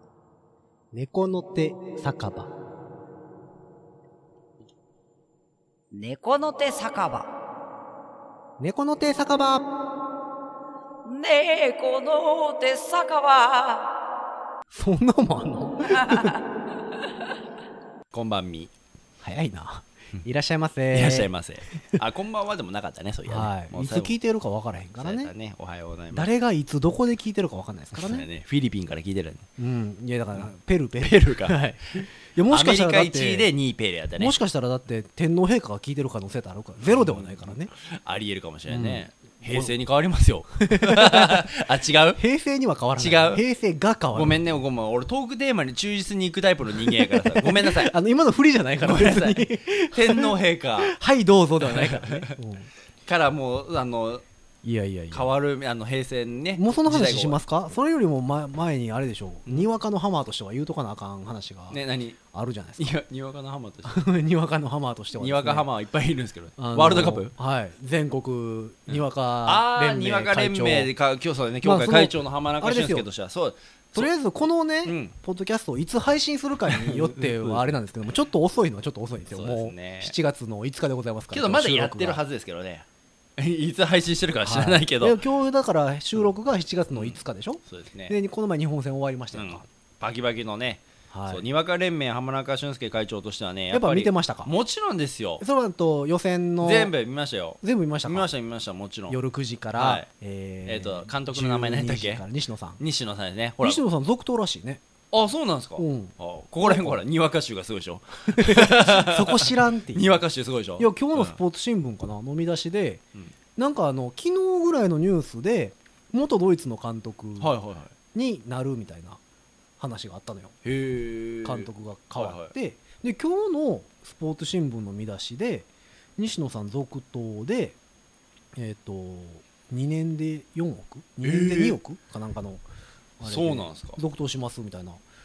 猫の手酒場猫の手酒場猫の手酒場猫の手酒場そんなもんあんのこんばんみ、早いな。いらっしゃいませ。いらっしゃいませあこんばんはでもなかったねそういやねはい。もういつ最後聞いてるかわからへんからそうやねった。ねおはようございます誰がいつどこで聞いてるかわかんないですからそうやね。ねフィリピンから聞いてるよねうん。いやだから、ペルペル。ペルーかはい。いや、もしかしたらだアっメリカ1位て、で2位ペルーやったねもしかしたらだって天皇陛下が聞いてる可能性ってあるから、ゼロではないからね。ありえるかもしれないね、平成に変わりま すよあ違う平成には変わらない。違う平成が変わる。ごめんねごめん俺トークテーマに忠実に行くタイプの人間や からさごめんなさいあの、今の振りじゃないから、ごめんなさい別に天皇陛下はい、どうぞではないからね。からもうあのいやいやい変わるあの平成にねもうその話しますすかそれよりも前前にあれでしょう、にわかのハマーとしては言うとかなあかん話がね何あるじゃないですにか、わにわかのハマ としてにわかのハマーとしてはですね、にわかハマはいっぱいいるんですけど、あのワールドカップはい全国にわかああー連に盟わか連会長盟でか今日そうだね協まあ会その会長の浜中俊介としてはそうとりあえずこのね、うんポッドキャストをいつ配信するかによってはあれなんですけどもちょっと遅いのはちょっと遅いんですよそうですねもう7月の5日でございますからけどまだやってるずはずですけどね いつ配信してるかは知らないけど、今日だから収録が7月の5日でしょ、そうですねでこの前日本戦終わりましたうよ、んバキバキのね、はいそうにわか連盟浜中俊介会長としてはねやっぱ見てましたかもちろんですよその後予選の全部見ましたよ全部見ましたか見ました見ましたもちろん夜9時から、はいええーと監督の名前何だっけ12時から西野さん西野さんですねほら西野さん続投らしいねあそうなんですか、うんあここら辺ほらにわか集がすごいでしょそこ知らんっていう にわか集すごいでしょいや今日のスポーツ新聞かな、飲み出しで、うんなんかあの昨日ぐらいのニュースで元ドイツの監督うんはいはいはになるみたいな話があったのよ、いへえ監督が変わって、で今日のスポーツ新聞の見出しで西野さん続投でえっ、と2年で4億2年で2億かなんかの、あれそうなんですか続投しますみたいな